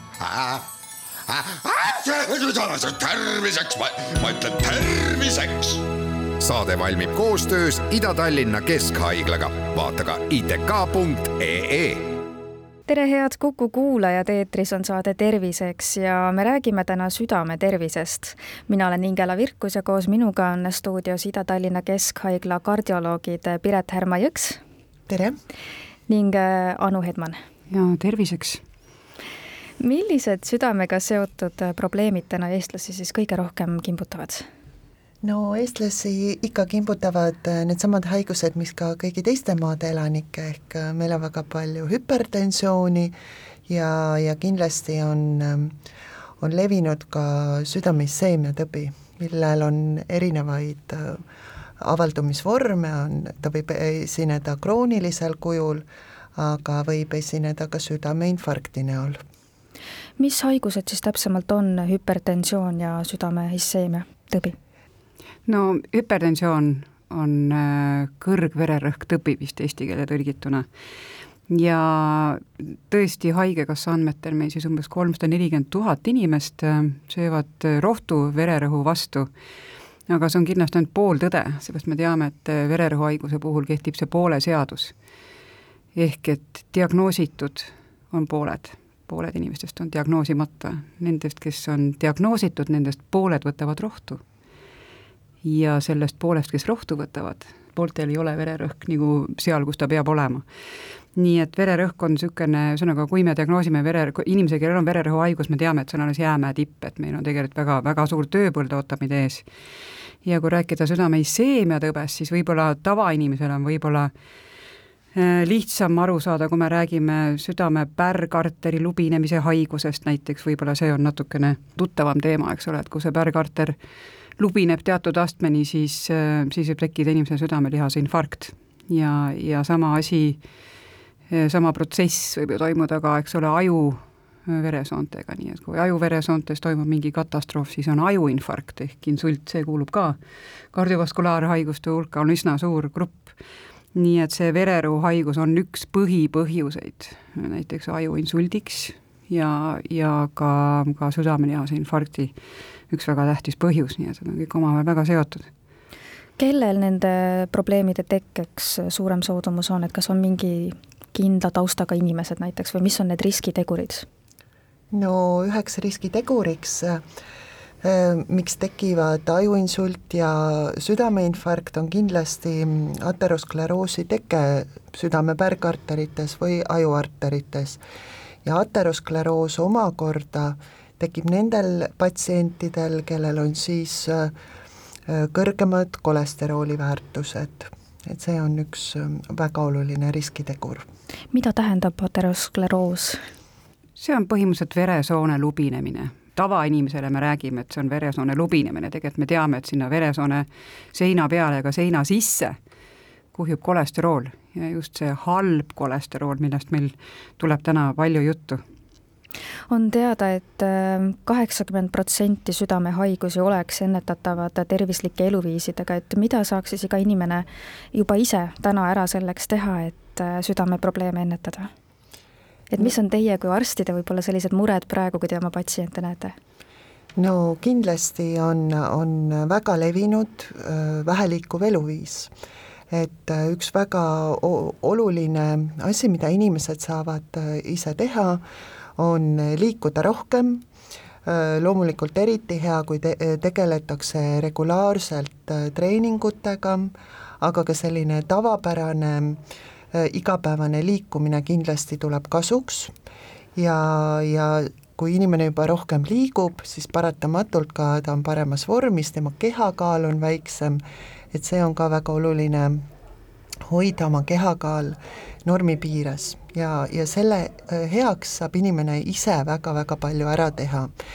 terviseks, ma ütlen terviseks. saade valmib koostöös Ida-Tallinna Keskhaiglaga, vaata ka itk.ee tere, head Kuku kuulajad, eetris on saade Terviseks ja me räägime täna südame tervisest. mina olen Ingela Virkus ja koos minuga on stuudios Ida-Tallinna Keskhaigla kardioloogid Piret Härma-Jõks. tere! ning äh, Anu Hedman. ja terviseks millised südamega seotud äh, probleemid täna eestlasi siis kõige rohkem kimbutavad? no eestlasi ikka kimbutavad äh, needsamad haigused, mis ka kõigi teiste maade elanikke, ehk äh, meil on väga palju hüpertensiooni ja, ja kindlasti on, ähm, on levinud ka südame-isseemiatõbi, millel on erinevaid avaldumisvorme, on, ta võib esineda kroonilisel kujul, aga võib esineda ka südameinfarkti näol mis haigused siis täpsemalt on hüpertensioon ja südame-isseemia tõbi? no hüpertensioon on äh, kõrgvererõhk tõbi vist eesti keele tõlgituna ja tõesti Haigekassa andmetel meil siis umbes kolmsada nelikümmend tuhat inimest äh, söövad äh, rohtu vererõhu vastu, aga see on kindlasti ainult pooltõde, seepärast me teame, et vererõhuhaiguse puhul kehtib see poole seadus. ehk et diagnoositud on pooled pooled inimestest on diagnoosimata, nendest, kes on diagnoositud, nendest pooled võtavad rohtu. ja sellest poolest, kes rohtu võtavad, pooltel ei ole vererõhk nagu seal, kus ta peab olema. nii et vererõhk on niisugune, ühesõnaga, kui me diagnoosime vere, inimese, kellel on vererõhuhaigus, me teame, et see on alles jäämäe tipp, et meil on tegelikult väga, väga suur tööpõld ootab meid ees. ja kui rääkida südame-isseemia tõbest, siis võib-olla tavainimesel on võib-olla lihtsam aru saada, kui me räägime südame pärgarteri lubinemise haigusest näiteks, võib-olla see on natukene tuttavam teema, eks ole, et kui see pärgarter lubineb teatud astmeni, siis, äh, siis võib tekkida inimese südamelihase infarkt. ja, ja sama asi, äh, sama protsess võib ju toimuda ka, eks ole, aju veresoontega, nii et kui ajuveresoontes toimub mingi katastroof, siis on ajuinfarkt ehk insult, see kuulub ka kardiovasulaarhaiguste hulka, on üsna suur grupp nii et see vererõhuhaigus on üks põhipõhjuseid näiteks ajuinsuldiks ja, ja ka, ka südamelihase infarkti üks väga tähtis põhjus, nii et need on kõik omavahel väga seotud. kellel nende probleemide tekkeks suurem soodumus on, et kas on mingi kindla taustaga inimesed näiteks või mis on need riskitegurid? no üheks riskiteguriks äh, miks tekivad ajuinsult ja südameinfarkt, on kindlasti ateroskleroosi teke südame pärgarterites või ajuarterites. ja ateroskleroos omakorda tekib nendel patsientidel, kellel on siis kõrgemad kolesterooli väärtused, et see on üks väga oluline riskitegur. mida tähendab ateroskleroos? see on põhimõtteliselt veresoone lubinemine tavainimesele me räägime, et see on veresoone lubinemine, tegelikult me teame, et sinna veresoone seina peale ega seina sisse kuhjub kolesterool. Ja just see halb kolesterool, millest meil tuleb täna palju juttu. On teada et, et ähm, kaheksakümmend protsenti südamehaigusi oleks ennetatavad tervislike eluviisidega, et mida saaks siis iga inimene juba ise täna ära selleks teha, et äh, südameprobleeme ennetada? Et mis on teie kui arstide võib-olla sellised mured praegu, kui te oma patsiente näete? no kindlasti on, on väga levinud äh, väheliikuv eluviis. et äh, üks väga oluline asi, mida inimesed saavad äh, ise teha, on liikuda rohkem, loomulikult eriti hea, kui te-, tegeletakse regulaarselt treeningutega, aga ka selline tavapärane äh, igapäevane liikumine kindlasti tuleb kasuks. Ja, ja kui inimene juba rohkem liigub, siis paratamatult ka ta on paremas vormis, tema kehakaal on väiksem, et see on ka väga oluline hoida oma kehakaal normi piires. Ja, ja selle äh, heaks saab inimene ise väga-väga palju ära teha.